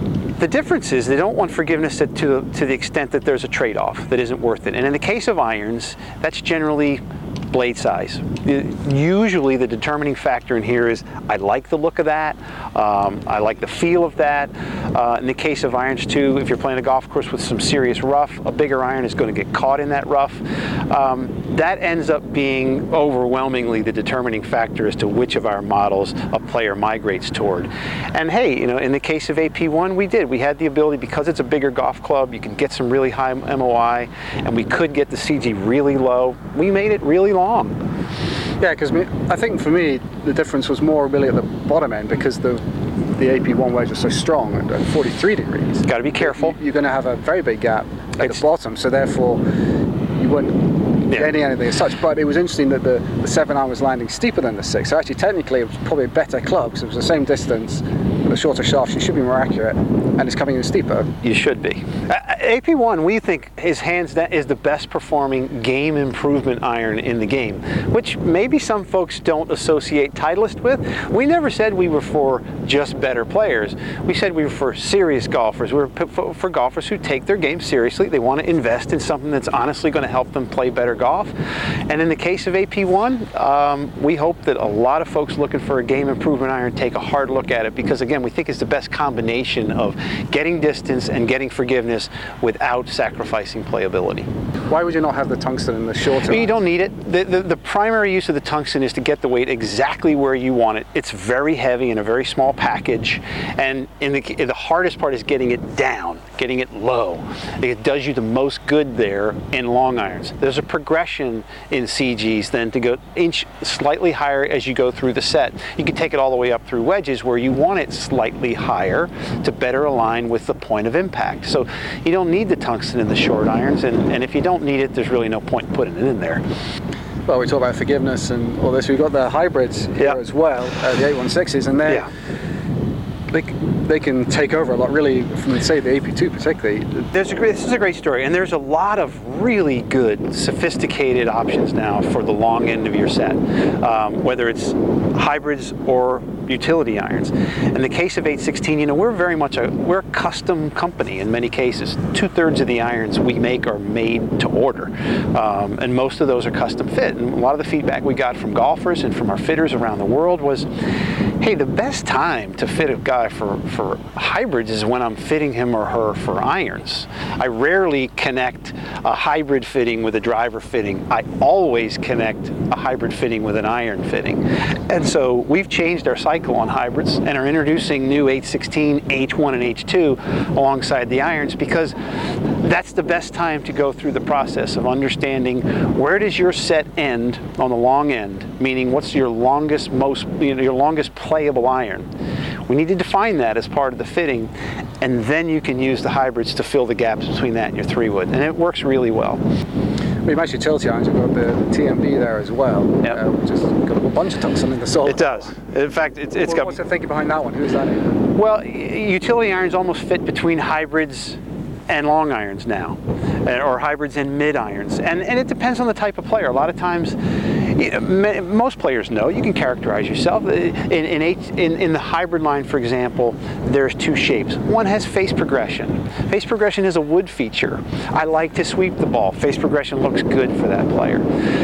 The difference is they don't want forgiveness to, to, to the extent that there's a trade off that isn't worth it. And in the case of irons, that's generally blade size. Usually the determining factor in here is I like the look of that, um, I like the feel of that. Uh, in the case of irons too, if you're playing a golf course with some serious rough, a bigger iron is going to get caught in that rough. Um, that ends up being overwhelmingly the determining factor as to which of our models a player migrates toward. And hey, you know, in the case of AP1, we did. We had the ability, because it's a bigger golf club, you can get some really high MOI, and we could get the CG really low. We made it really long. Yeah, because I think for me the difference was more really at the bottom end because the the AP1 wedge was so strong at 43 degrees. Got to be careful. You, are going to have a very big gap at it's, the bottom, so therefore you wouldn't yeah. getting anything as such. But it was interesting that the, the seven iron was landing steeper than the six. So actually, technically, it was probably a better club because it was the same distance with a shorter shaft. You should be more accurate, and it's coming in steeper. You should be. Uh, AP1, we think is hands the best performing game improvement iron in the game, which maybe some folks don't associate Titleist with. We never said we were for just better players. We said we were for serious golfers. We are for golfers who take their game seriously. They want to invest in something that's honestly going to help them play better golf. And in the case of AP1, um, we hope that a lot of folks looking for a game improvement iron take a hard look at it because again, we think it's the best combination of getting distance and getting forgiveness without sacrificing playability. Why would you not have the tungsten in the shorter? You don't need it. The, the, the primary use of the tungsten is to get the weight exactly where you want it. It's very heavy in a very small package, and in the, the hardest part is getting it down, getting it low. It does you the most good there in long irons. There's a progression in CGs then to go inch slightly higher as you go through the set. You can take it all the way up through wedges where you want it slightly higher to better align with the point of impact. So you don't need the tungsten in the short irons, and, and if you don't need it, there's really no point putting it in there. Well, we talk about forgiveness and all this. We've got the hybrids here yep. as well, uh, the 816s, and they're yeah they, they can take over a lot, really, from say the AP2 particularly. There's a great, this is a great story, and there's a lot of really good, sophisticated options now for the long end of your set, um, whether it's hybrids or utility irons. In the case of 816, you know, we're very much a we're a custom company in many cases. Two thirds of the irons we make are made to order, um, and most of those are custom fit. And a lot of the feedback we got from golfers and from our fitters around the world was, hey, the best time to fit a guy for, for hybrids is when I'm fitting him or her for irons. I rarely connect a hybrid fitting with a driver fitting. I always connect a hybrid fitting with an iron fitting. And so we've changed our cycle on hybrids and are introducing new 816, H1 and H2 alongside the irons because that's the best time to go through the process of understanding where does your set end on the long end, meaning what's your longest, most, you know, your longest playable iron. We need to define that as part of the fitting, and then you can use the hybrids to fill the gaps between that and your three wood, and it works really well. We actually utility irons, we've got the, the TMB there as well, yep. uh, which has got a bunch of tungsten in the sole. It does. In fact, it's, it's well, got... What's the thinking behind that one? Who's that in? Well, utility irons almost fit between hybrids and long irons now, or hybrids and mid irons. And, and it depends on the type of player. A lot of times, most players know you can characterize yourself. Uh, in, in, in, in, the hybrid line, for example, there's two shapes. One has face progression. Face progression is a wood feature. I like to sweep the ball. Face progression looks good for that player.